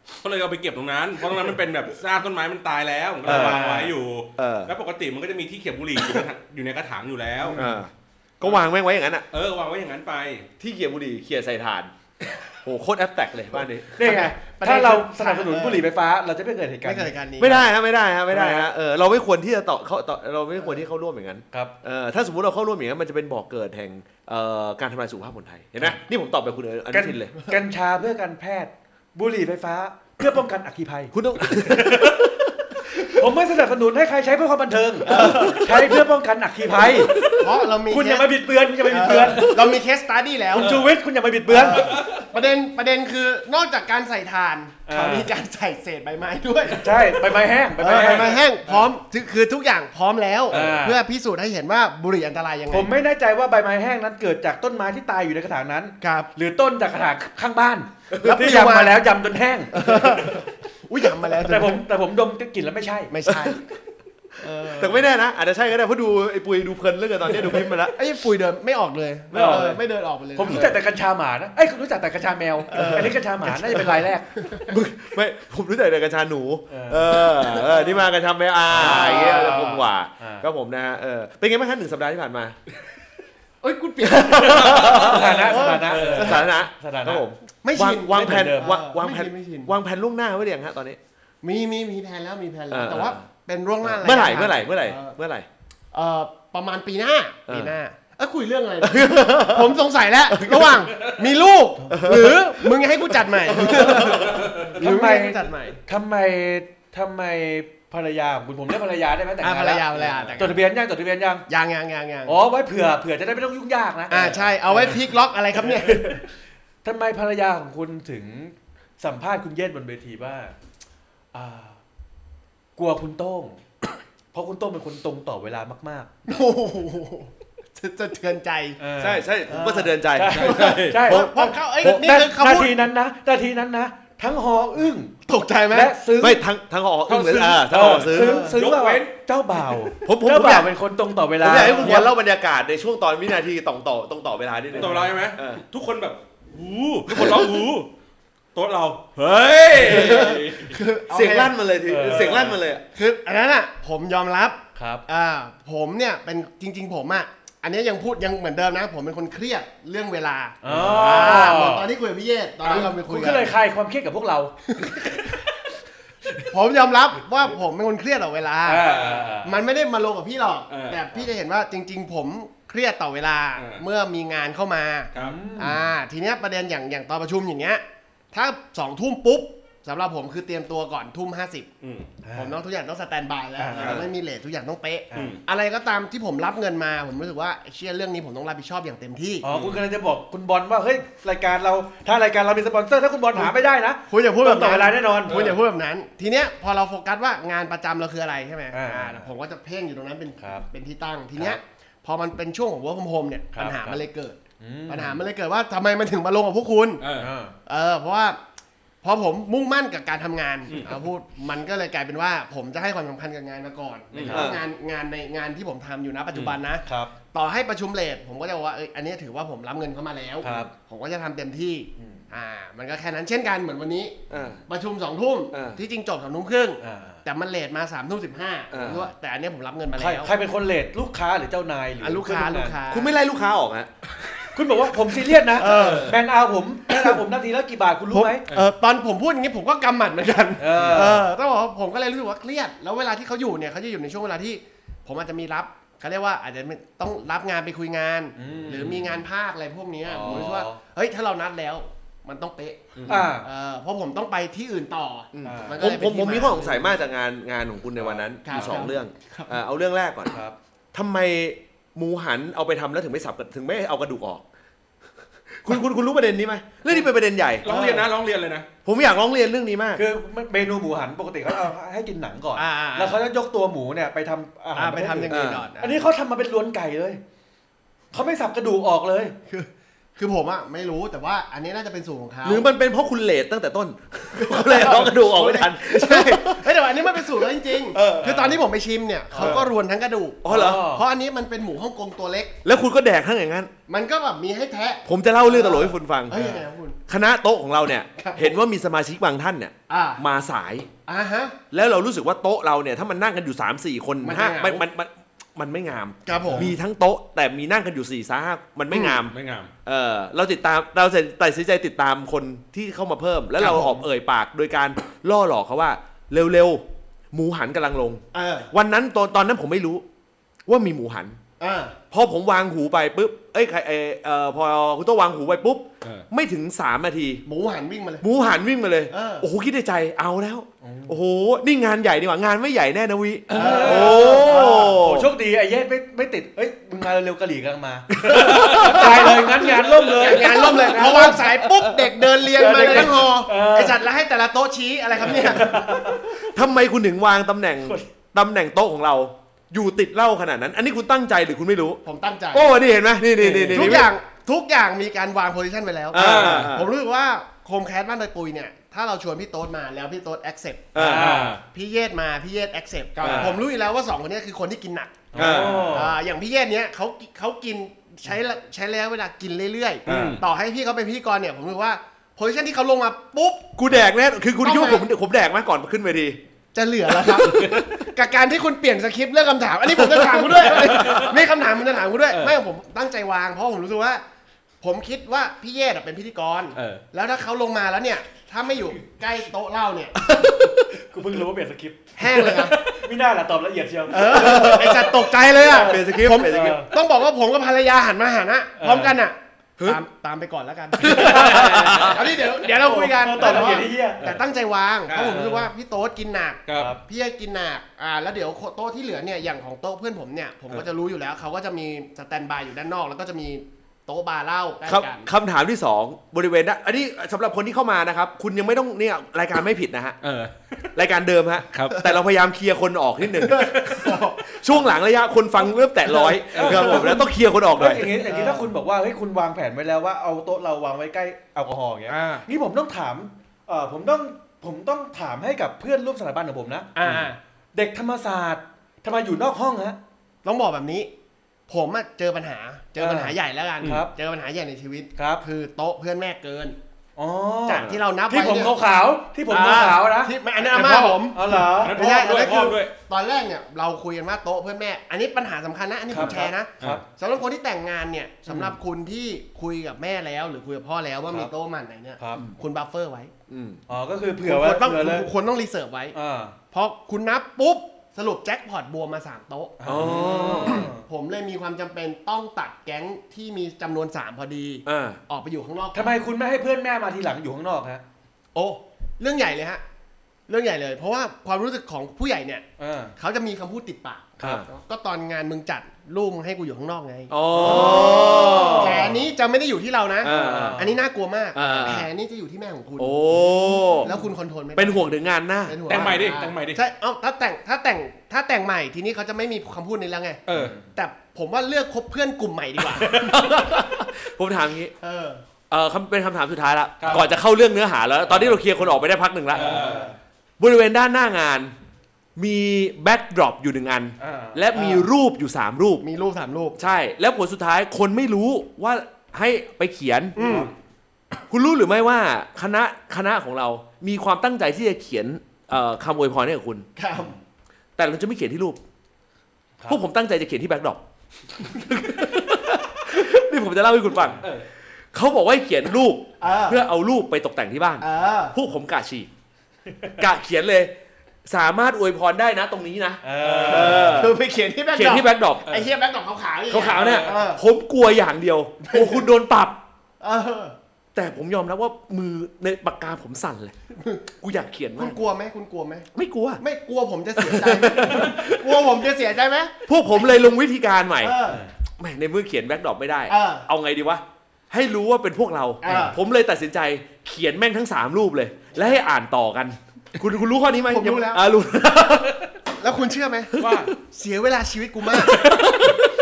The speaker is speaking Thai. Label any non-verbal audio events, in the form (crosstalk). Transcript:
ก็เลยเอาไปเก็บตรงนั้นเพราะตรงนั้นมันเป็นแบบซากต้นไม้มันตายแล้วมันก็เลย เออ วางไว้อยู่ เออ แล้วปกติมันก็จะมีที่เก็บบุหรี่อยู่ในกระถางอยู่ในกระถางอยู่แล้ว เออก็วางแม่งไว้อย่างนั้นอ่ะ เออวางไว้อย่างนั้นไป ที่เขี่ยบุหรี่เขี่ยใส่ฐานโหโคตรแอปแตกเลยบ้านนี้ นี่ไง ประเด็น ถ้าเรา คือ สนับสนุนบุหรี่ไฟฟ้าเราจะไม่เกิดเหตุการ ไม่ ณ์ เกิดเหตุการณ์นี้ ไม่ได้ฮะไม่ได้ฮะไม่ได้ฮะเออเราไม่ควรที่จะต่อเขาต่อเราไม่ควรที่เข้าร่วมอย่างนั้น ครับ เออถ้าสมมติเราเข้าร่วมอย่างนั้นมันจะเป็นบ่อเกิดแห่งเอ่อการทำลายสุขภาพคนไทยเห็นไหมนี่ผมตอบไปคุณอนุทินเลย กัญชาเพื่อการแพทย์ บุหรี่ไฟฟ้า เพื่อป้องกันอัคคีภัย คุณต้อง ผมไม่สนับสนุนให้ใครใช้เพื่อความบันเทิง ใช้เพื่อป้องกันอัคคีภัย เพราะเรามี คุณอย่า เค มา ส บิดเบือนคุณอย่ามาบิดเบือน เรามีเคสตัดดี้แล้ว คุณชูวิทย์คุณอย่ามาบิดเบือน เออประเด็นประเด็นคือนอกจากการใส่ถ่าน เออ เขามีการใส่เศษใบไม้ด้วย ใช่ใบไม้แห้งใบ เอ ไม้ อใบ แห้ง ไม้แห้งพร้อมคือคือทุกอย่างพร้อมแล้ว เออ เพื่อพิสูจน์ให้เห็นว่าบุหรี่อันตรายยังไง ผมไม่แน่ใจว่าใบไม้แห้งนั้นเกิดจากต้นไม้ที่ตายอยู่ในกระถางนั้น ครับ หรือต้นจากกระถางข้างบ้าน แล้ว ที่ ปลิวมา ยำมาแล้วยำจนแห้ง อุ้ยหยำมาแล้ว แต่ผมแต่ผมดมกลิ่นแล้วไม่ใช่ ไม่ใช่เออ แต่ไม่แน่นะอาจจะใช่ก็ได้เพราะดูไอ้ปุยดูเพลินเรื่องกันตอนนี้ดูพิมพ์มาแล้ว ไอ้ปุ๋ยเดินไม่ออกเลย ไม่ออกเลย เไม่เดินออกไปเลย ผมรู้จักแต่กัญชาหมานะไอ้ยรู้จักแต่กัญชาแมวอันนี้กัญชาหมาน่าจะเป็นรายแรก ไม่ผมรู้จักแต่กัญชาหนู เอ เออเออนี่มากันทำไปอ่าอย่างเงี้ยจะคมกว่า อ่า ก็ผมนะฮะเออเป็นไงบ้างฮะหนึ่งสัปดาห์ที่ผ่านมา เอ้ยคุณเปลี่ยน สถานะสถานะ สถานะ สถานะ ครับผม ไม่ วาง ชิน วางแผน ไม่เหมือนเดิม วางวางแผน ไม่ชิน วางแผนล่วงหน้าไว้หรือยังฮะตอนนี้ มีมีมีแผนแล้วมีแผนแล้ เอ ว อ แต่ว่า เออ เป็นร่วงหน้าะ เมื่อไหร่ ย เมื่อไหร่เมื่อไหร่ เออ เมื่อไหร่ เอ่อประมาณปีหน้า เออ ปีหน้าเอ้ยคุยเรื่องอะไรนะ ผมสงสัยแล้ว ระหว่างมีลูก หรือมึงให้กูจัดใหม่หรือ ทำไม ไม่ให้กูจัดใหม่ ทำไมทำไมภรรยาของคุณผมเรียกภรรยาได้ไหมแต่ง อ่ะ งาน ภรร แล้ว ยาภรรยาแต่ง จดทะเบียนยังจดทะเบียนยัง ยังยังยังยัง อ๋อไว้เผื่อเผื่อจะได้ไม่ต้องยุ่งยากนะ อ่าใช่เอาไว้พลิกล็อกอะไรครับเนี่ย ทำไมภรรยาของคุณถึงสัมภาษณ์คุณเย็นบนเวทีว่าอ่ากลัวคุณโต้ง (coughs) เพราะคุณโต้งเป็นคนตรงต่อเวลามาก โอ้โหจะจะเทือนใจ ๆเออ ใช่ใช่ผมก็สะเทือนใจ ใช่ใช่ เพราะเพราะเขาเอ้ย ผม นี่คือเขา นา พูด ทีนั้นนะนาทีนั้นนะทั้งหออึ้ง ตกใจไหม และซึ้ง ไม่ทั้งทั้งออกอึ้งเลย ทั้งซึ้ง อ่าทั้งออกซื้อ เซึ้งซึ้ง ยก ว่า เว้น เจ้าบ่าว ผมผม เจ้า ผมอ บ่า ยว ก เป็นคนตรงต่อเว ผม ลา อยากให้คุณบอลเล่าบรรยากาศในช่วงตอนวินาทีต่อต่อตรงต่อเวลานิดนึง ตรงเราใช่ไหม เออ ทุกคนแบบหูทุกคนร้องหูโต๊ะเราเฮ้ย เสียงลั่นมาเลยที เออ เสียงลั่นมาเลยอะ คืออันนั้นอ่ะผมยอมรับ ครับ อ่าผมเนี่ยเป็นจริง ๆ ผมอ่ะอันเนี้ยยังพูดยังเหมือนเดิมนะ ผมเป็นคนเครียดเรื่องเวลา อ๋ออ่ าเหมือนตอนที่คุยกับพี่เยศตอนนั้นเราไปคุ คุ ย ณ กั ก็ น เลยคลายความเครียดกับพวกเรา ผมยอมรับว่าผมเป็นคนเครียดต่อเวลา เออ มันไม่ได้มาลงกับพี่หรอก เออ แต่พี่จะเห็นว่าจริง ๆ ผมเครียดต่อเวลา เออ เมื่อมีงานเข้ามา ครับ อ่าทีเนี้ยประเด็นอย่างอย่างตอนประชุมอย่างเงี้ยถ้าสองทุ่มปุ๊บสำหรับผมคือเตรียมตัวก่อนทุ่มห้าสิบ อืม ผมต้องทุกอย่างต้องสแตนบายแล้ว อ่า ไม่มีเลททุกอย่างต้องเป๊ะ อืม อะไรก็ตามที่ผมรับเงินมาผมรู้สึกว่าไอ้เชื่อเรื่องนี้ผมต้องรับผิดชอบอย่างเต็มที่ อ๋อคุณกำลังจะบอกคุณบอลว่าเฮ้ยรายการเราถ้ารายการเรามีสปอนเซอร์ถ้าคุณบอลหาไม่ได้นะ คุณอย่าพูดแบบ ต่อ นั้ เวลาน แน่นอน คุณอย่าพูดแบบนั้น ทีเนี้ยพอเราโฟกัสว่างานประจำเราคืออะไรใช่ไหม อ่า อ่าแล้วผมก็จะเพ่งอยู่ตรงนั้นเป็น ครับ เป็นที่ตั้งทีเนี้ยพอมันเป็นช่วงของ work from home เนี่ย ครับ ปัญหา ครับ มันเลยเกิด อืม ปัญหามันเลยเกิดว่าทำไมมันถึงมาลงกับพวกคุณ เออ อ่า เออเพราะว่าพอผมมุ่งมั่นกับการทำงานเอาพูดมันก็เลยกลายเป็นว่า ผมจะให้ความสำคัญกับงานมาก่อน อืม แล้วงานงานในงานที่ผมทำอยู่นะปัจจุบันนะ ครับ ต่อให้ประชุมเลทผมก็จะบอกว่าเอยอันเนี้ยถือว่าผมรับเงินเข้ามาแล้ว ครับ ผมก็จะทำเต็มที่ อืม อ่า มันก็แค่นั้นเช่นกันเหมือนวันนี้ อ่า ประชุมสองทุ่ม อ่า ที่จริงจบสามทุ่มครึ่ง อ่า แต่มันเลทมาสามทุ่มสิบห้า อ่า แต่อันเนี้ยผมรับเงินมา ใคร แล้ว ใครเป็นคนเลทลูกค้าหรือเจ้านายหรือ อ่ะ อ ลูกค้าลูกค้า คุณไม่ไล่ลูกค้าออกฮะ คุณบอกว่าผมซีเรียสนะ เออ แมนอาผมแมนอาผมนาทีละกี่บาทคุณรู้ไหม ผเออตอนผมพูดอย่างนี้ผมก็กำหมัดเหมือนกัน เอ เอ อ อต้องบอกว่าผมก็เลยรู้สึกว่าเครียด แล้วเวลาที่เขาอยู่เนี่ยเขาจะอยู่ในช่วงเวลาที่ ผมอาจจะมีรับเขาเรียกว่าอาจจะไม่ต้องรับงานไปคุยงาน อืม หรือมีงานภาคอะไรพวกเนี้ย อ๋อ ผมรู้สึกว่าเฮ้ยถ้าเรานัดแล้ว มันต้องเป๊ะ อ่า เออเพราะผมต้องไปที่อื่นต่ออ ม นก็ ผมผเลยมผเป็นมที่มีข้อสงสัยมากจากงานงานของคุณในวันนั้น คอรับยู่สอง ครับ เรื่องเอ่อเอาเรื่องแรกก่อน ครับ ทำไมหมูหันเอาไปทำแล้วถึงไม่สับกระถึงไม่เอากระดูกออก คุณคุณคุณรู้ประเด็นนี้ไหมเรื่องนี้เป็นประเด็นใหญ่ ร้องเรียนนะร้องเรียนเลยนะ ผมอยากร้องเรียนเรื่องนี้มาก คือเมนูหมูหันปกติเขาเอาให้กินหนังก่อน อ่าอ่าอ่า แล้วเขาจะยกตัวหมูเนี่ยไปทำอาหา อ่าร ไปทำอย่างอื่นก่อน อันนี้เขาทำมาเป็นล้วนไก่เลย เขาไม่สับกระดูกออกเลย คือผมอ่ะไม่รู้แต่ว่าอันนี้น่าจะเป็นสูตรของเขา หรือมันเป็นเพราะคุณเลทตั้งแต่ต้น (laughs) ก็เลยเอากระดูกออกไม่ทัน ใช่เฮ้ยแต่ว่าอันนี้มันเป็นสูตรแล้วจริง เออ ๆ คือตอนที่ผมไปชิมเนี่ยเขาก็รวนทั้งกระดูก อ๋อเหรอ เพราะอันนี้มันเป็นหมูฮ่องกงตัวเล็ก แล้วคุณก็แดกทั้งอย่างนั้น มันก็แบบมีให้แทะ ผมจะเล่าเรื่องตลกให้คุณฟัง เฮ้ยยังไงครับคุณ คณะโต๊ะของเราเนี่ย ครับ เห็นว่ามีสมาชิกบางท่านเนี่ย อ่า มาสาย อ่าฮะ แล้วเรารู้สึกว่าโต๊ะเราเนี่ย ถ้ามันนั่งกันอยู่ 3 4 คน มัน ห้า ไม่ มัน เหงามั มันมันมันไม่งาม ครับผม มีทั้งโต๊ะ แต่มีนั่งกันอยู่4ี่สาห้ามันไม่งาม ไม่งาม เออเราติดตามเราตัดสินใจติดตามคนที่เข้ามาเพิ่ม แล้วเรา ครับผม ออกเอ่ยปากโดยการล่อหลอกเขาว่า เร็วๆหมูหันกำลังลง เออ วันนั้นตอนตอนนั้นผมไม่รู้ ว่ามีหมูหัน อ่า พอผมวางหูไปปุ๊บ เอ้ยใครเอ่อเอ่อพอคุณโต้องวางหูไปปุ๊บ เออ ไม่ถึง 3 นาที หมูหันวิ่งมาเลย หมูหันวิ่งมาเลย เออ โอ้โห คิดในใจ เอาแล้ว โอ้โห นี่งานใหญ่ดีกว่า งานไม่ใหญ่แน่นะวิ โอ้ โอ้โชคดีไอ้เย็ดไม่ไม่ติด เอ้ยมึงมาเร็วๆกะหรี่กำลังมา ตายเลยงั้นงานล่มเลย งานล่มเลยพอวางสายปุ๊บ เด็กเดินเรียงมาเลยทั้งหอ เออ ไอสัตว์แล้วให้แต่ละโต๊ะชี้อะไรครับเนี่ย ทำไมคุณถึงวางตำแหน่งตำแหน่งโต๊ะของเรา อยู่ติดเหล้าขนาดนั้น อันนี้คุณตั้งใจหรือคุณไม่รู้ ผมตั้งใจ โอ้ นี่เห็นไหมนี่นี่นี่นี่ ทุกอย่างทุกอย่างมีการวางโพซิชันไปแล้ว อ่า ผมรู้สึกว่าโคมแคสบ้านตะปุยเนี่ย ถ้าเราชวนพี่โต๊ดมาแล้วพี่โต๊ดแอคเซป เออ อ่า พี่เยศมาพี่เยศแอคเซปต์ ครับ ผมรู้อยู่แล้วว่าสองคนเนี้ยคือคนที่กินหนัก เออ าอย่างพี่เยศเนี้ยเขาเขากินใช้ละใช้แล้วเวลากินเรื่อย อืม ต่อให้พี่เขาเป็นพิธีกรเนี่ยผมรู้ว่าโพซิชันที่เขาลงมาปุ๊บ กูแดกแน่ คือคุณคิดว่า ต้ ผ อง ม ไหม ผมแดกไหมก่อนขึ้นเวที จะเหลือแล้วครับ กับการที่คุณเปลี่ยนสคริปต์เรื่องคำถาม อันนี้ผมจะถามคุณด้วย มีคำถามผมจะถามคุณด้วย ไม่ผมตั้งใจวางเพราะผมรู้สึกว่า ผมคิดว่าพี่เยศอะเป็นพิธีกร เออ แล้วถ้าเขาลงมาแล้วเนี่ย ถ้าไม่อยู่ใกล้โต๊ะเหล่าเนี่ย กูเพิ่งรู้ว่าเปลี่ยนสคริปต์ แห้งเลยครับ ไม่น่าละตอบละเอียดเชียว ไอสัตว์ตกใจเลยอะ เปลี่ยนสคริปต์ ผม เปลี่ยนสคริปต์ ต้องบอกว่าผมกับภรรยาหันมาหานะ เออ พร้อมกันอ่ะ ฮึบ ตามตามไปก่อนแล้วกัน (laughs) เอาที่เดี๋ยวเดี๋ยวเราคุยกัน ตอบ แต่ ละเอีย ว่า ดที่เหี้ย แต่ตั้งใจวางเพราะผมรู้สึกว่าพี่โต๊ดกินหนัก ครับ ครับ พี่ไอ้กินหนักอ่าแล้วเดี๋ยวโต๊ะที่เหลือเนี่ยอย่างของโต๊ะเพื่อนผมเนี่ยผมก็จะรู้อยู่แล้วเขาก็จะมีสแตนบายอยู่ด้านนอก แล้วก็จะมีโต๊ะบาร์เหล้าใกล้ ครับ กัน คำถามที่สองบริเวณด้านอันนี้สำหรับคนที่เข้ามานะครับ คุณยังไม่ต้องเนี่ยรายการไม่ผิดนะฮะ เออ รายการเดิมฮะ ครับ แต่เราพยายามเคลียร์คนออกนิดหนึ่ง ช่วงหลังระยะคนฟังเริ่มแตะร้อยครับผมแล้วต้องเคลียร์คนออกห แล้ น่อ วย อย่างนี้อย่างนี้ถ้าคุณบอกว่าเฮ้ยคุณวางแผนไว้แล้วว่าเอาโต๊ะเราวางไว้ใกล้แอลกอฮอล์อย่างเงี้ย อ่า นี่ผมต้องถามเอ่อผมต้องผมต้องถามให้กับเพื่อนร่วมสถาบันของผมนะ อ่า เด็กธรรมศาสตร์ทำไมอยู่นอกห้องฮะ ต้องบอกแบบนี้ ผมอะเจอปัญหาเจอปัญหา เออ ใหญ่แล้วกัน ครับ เจอปัญหาใหญ่ในชีวิต ครับ คือโต๊ะเพื่อนแม่เกิน อ๋อ จากที่เรานับไว้ ที่ผม เนี่ย ขาวๆที่ผม อ่ ขาวๆนะ ที่ไม่อันนั้นอาม่าผม อ๋อเหรอ นั้น ไม่ พ่ ใช่ อด้วย อันนั้นคือ พ่อด้วย ตอนแรกเนี่ยเราคุยกันว่าโต๊ะเพื่อนแม่ อันนี้ปัญหาสำคัญนะอันนี้ ค ผ รับ มแชร์นะครับ สำหรับคนที่แต่งงานเนี่ยสำหรับคุณที่คุยกับแม่แล้ว หรือคุยกับพ่อแล้วว่ามีโต๊ะมันไหนเนี่ย ครับ คุณบัฟเฟอร์ไว้ อืม อ๋อก็คือ คุ เผื่อ ณ ไว้ ควรต้อง เผื่อเลย คุณควรต้องรีเซิร์ฟไว้ อ่า เพราะคุณนับปุ๊บสรุปแจ็คพอตบวมมาสามโต๊ะ อ๋อ ผมเลยมีความจำเป็นต้องตัดแก๊งที่มีจำนวนสามพอดี อ่า ออกไปอยู่ข้างนอก ทำไมคุณไม่ให้เพื่อนแม่มาทีหลังอยู่ข้างนอกฮะ โอ้เรื่องใหญ่เลยฮะเรื่องใหญ่เลย เพราะว่าความรู้สึกของผู้ใหญ่เนี่ย อ่า เขาจะมีคำพูดติดปาก ครับ ก็ตอนงานมึงจัดลูกมึงให้กูอยู่ข้างนอกไง อ๋อ แผลนี้จะไม่ได้อยู่ที่เรานะ อ่า อันนี้น่ากลัวมาก อ่าอ่า แผลนี้จะอยู่ที่แม่ของคุณ โอ้ แล้วคุณคอนโทรลไม่ได้ เป็นห่วงถึงงานหน้า เป็นห่ว แต่งใหม่ดิแต่งใหม่ดิ ใช่เอ้าถ้าแต่งถ้าแต่งถ้าแต่งใหม่ทีนี้เขาจะไม่มีคำพูดนี้แล้วไง เออ แต่ผมว่าเลือกคบเพื่อนกลุ่มใหม่ดีกว่า ผมถามงี้ เออ เออคำเป็นคำถามสุดท้ายละ ครับ ก่อนจะเข้าเรื่องเนื้อหาแล้ว ตอนนี้เราเคลียร์คนออกไปได้พักหนึ่งละ เออบ ริเวณด้านหน้างาน มีแบ็กดรอปอยู่หนึ่งอัน อ่า และมี อ่ารู รูปอยู่สามรูป มีรูปสามรูป ใช่ แล้วผลสุดท้ายคนไม่รู้ว่าให้ไปเขียน คุณรู้หรือไม่ว่าคณะคณะของเรามีความตั้งใจที่จะเขียนเอ่อคำอวยพรให้กับคุณ ครับ แต่เราจะไม่เขียนที่รูป ครับ พวกผมตั้งใจจะเขียนที่แบ็กดรอป (laughs) นี่ผมจะเล่าให้คุณฟัง เออ เขาบอกว่าให้เขียนรูป เออ เพื่อเอารูปไปตกแต่งที่บ้าน เออ พวกผมกะฉีกกะเขียนเลย สามารถอวยพรได้นะตรงนี้นะ เอ เอ อ อ คือไปเขียนที่แบ็ค เขีย ด น อก ที่แบ็กดรอป ไอ้เหี้ยแบ็คดอกขาวๆอย่งงี้ย ขาวๆเนี่ย ออ ผมกลัวอย่างเดียวกลัวคุณโดนปรับ เออ แต่ผมยอมรับว่ามือในปากกาผมสั่น (laughs) เลย กูอยากเขียน คุ มา ณ ก กลัวไหมคุณกลัวไหม ไม่กลัว ไม่กลัวผมจะเสียใจไหมกลัวผมจะเสียใจไหม พวกผมเลยลงวิธีการใหม่ เออ แหม่ในเมื่อเขียนแบ็กดรอปไม่ได้ เออ เอาไงดีวะ ให้รู้ว่าเป็นพวกเรา เออ ผมเลยตัดสินใจเขียนแม่งทั้ง 3 รูปเลย และให้อ่านต่อกัน คุณคุณรู้ข้อนี้ไหม ผมรู้แล้ว อ่ารู้ (laughs) แล้วคุณเชื่อไหม ว่า เสียเวลาชีวิตกู (laughs) มาก